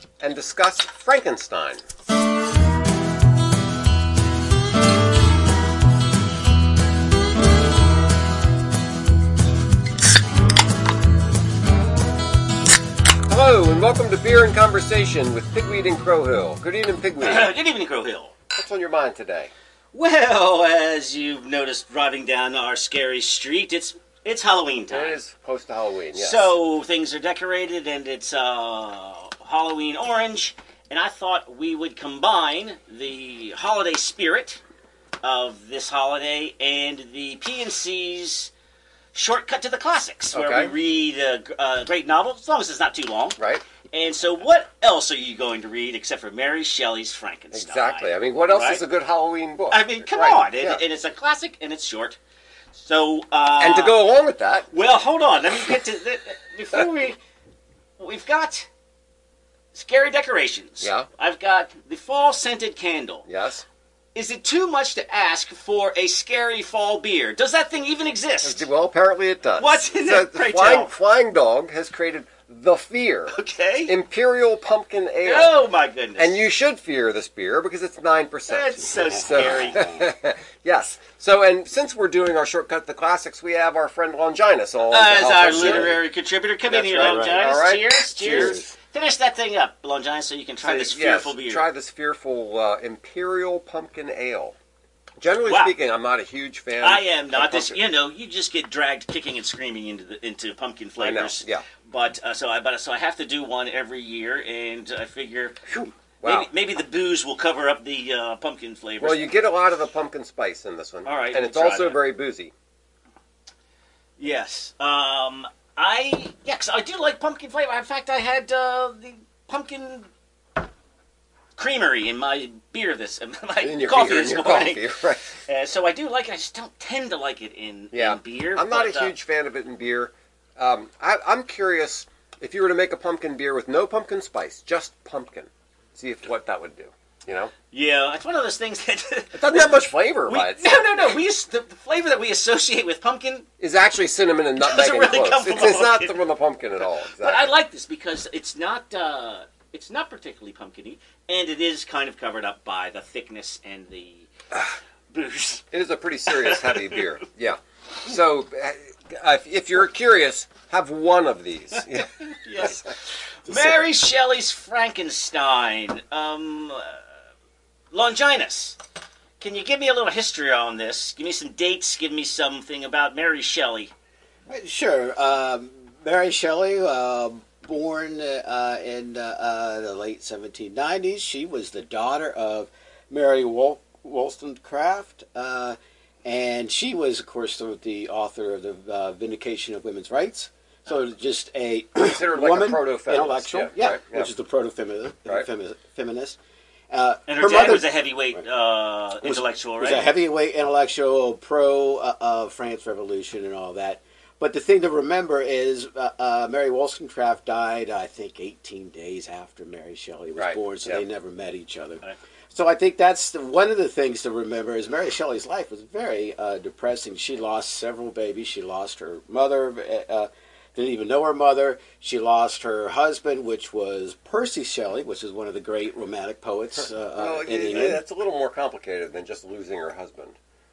and discuss Frankenstein. Hello and welcome to Beer and Conversation with Pigweed and Crowhill. Good evening, Pigweed. Good evening, Crow Hill. What's on your mind today? Well, as you've noticed driving down our scary street, it's it's Halloween It time. is close to Halloween. Yes. So things are decorated and it's uh, Halloween orange, and I thought we would combine the holiday spirit of this holiday and the PNC's shortcut to the classics, where Okay. we read a, g- a great novel, as long as it's not too long. right. And so, what else are you going to read except for Mary Shelley's Frankenstein? Exactly. I mean, what else Right? is a good Halloween book? I mean, come Right, on. It, yeah. and it's a classic and it's short. So, uh, and to go along with that, Well, hold on. Let me get to the, before we. We've got scary decorations. Yeah. I've got the fall scented candle. yes, Is it too much to ask for a scary fall beer? Does that thing even exist? well, apparently it does. What's in So it? the Pray Flying, tell. Flying Dog has created the fear Okay. Imperial Pumpkin Ale, oh my goodness. and you should fear this beer because it's nine percent. That's so scary. yes. So, and since we're doing our shortcut to the classics, we have our friend Longinus on. to Uh, As help our us here. literary contributor, come in That's here, right, Longinus. right. All right. Cheers, cheers, Cheers. Finish that thing up, Longinus, so you can try So, this yes, fearful beer. Try this fearful uh, Imperial Pumpkin Ale. Generally Wow. speaking, I'm not a huge fan. I am of not this. pumpkin. You know, you just get dragged kicking and screaming into the into I pumpkin know. flavors. Yeah. But uh, so I but so I have to do one every year, and I figure Wow. maybe maybe the booze will cover up the uh, pumpkin flavors. Well, you get a lot of the pumpkin spice in this one. All right, And we'll it's try also that. very boozy. yes. Um. I yes, I do like pumpkin flavor. In fact, I had uh, the pumpkin creamery in my beer this in my In your coffee beer, in this your morning. coffee, right. Uh, so I do like it. I just don't tend to like it in, Yeah. in beer. I'm not but, a uh, huge fan of it in beer. Um, I, I'm curious if you were to make a pumpkin beer with no pumpkin spice, just pumpkin, see if what that would do. You know, yeah, it's one of those things that it doesn't have much flavor, We, but it's- no, no, no. We used, the, the flavor that we associate with pumpkin, is actually cinnamon and nutmeg Doesn't and really cloves. come from it's, it's a not pumpkin. from the pumpkin at all. Exactly. but I like this because it's not uh, it's not particularly pumpkiny, and it is kind of covered up by the thickness and the booze. It is a pretty serious heavy beer. Yeah. So, uh, if, if you're curious, have one of these. Yeah. Yes, Mary Shelley's Frankenstein. Um, uh, Longinus, can you give me a little history on this? Give me some dates. Give me something about Mary Shelley. Sure. Um, Mary Shelley, uh, born uh, in uh, uh, the late 1790s, she was the daughter of Mary Wol- Wollstonecraft, uh, and she was, of course, the, the author of the uh, Vindication of Women's Rights. So just a Considered like a woman, proto-feminist, intellectual, yeah, yeah, right, yeah. which is the proto-feminist. Right. femi- feminist. Uh, And her, dad was a heavyweight uh, intellectual, was right? a heavyweight intellectual, pro uh, uh, France Revolution, and all that. But the thing to remember is uh, uh, Mary Wollstonecraft died, I think, 18 days after Mary Shelley was Right, born, so yeah. they never met each other. Right. So I think that's the, one of the things to remember is Mary Shelley's life was very uh, depressing. She lost several babies. She lost her mother, uh, uh, didn't even know her mother. She lost her husband, which was Percy Shelley, which is one of the great romantic poets uh, uh, oh, Well, in yeah, England. that's a little more complicated than just losing her husband,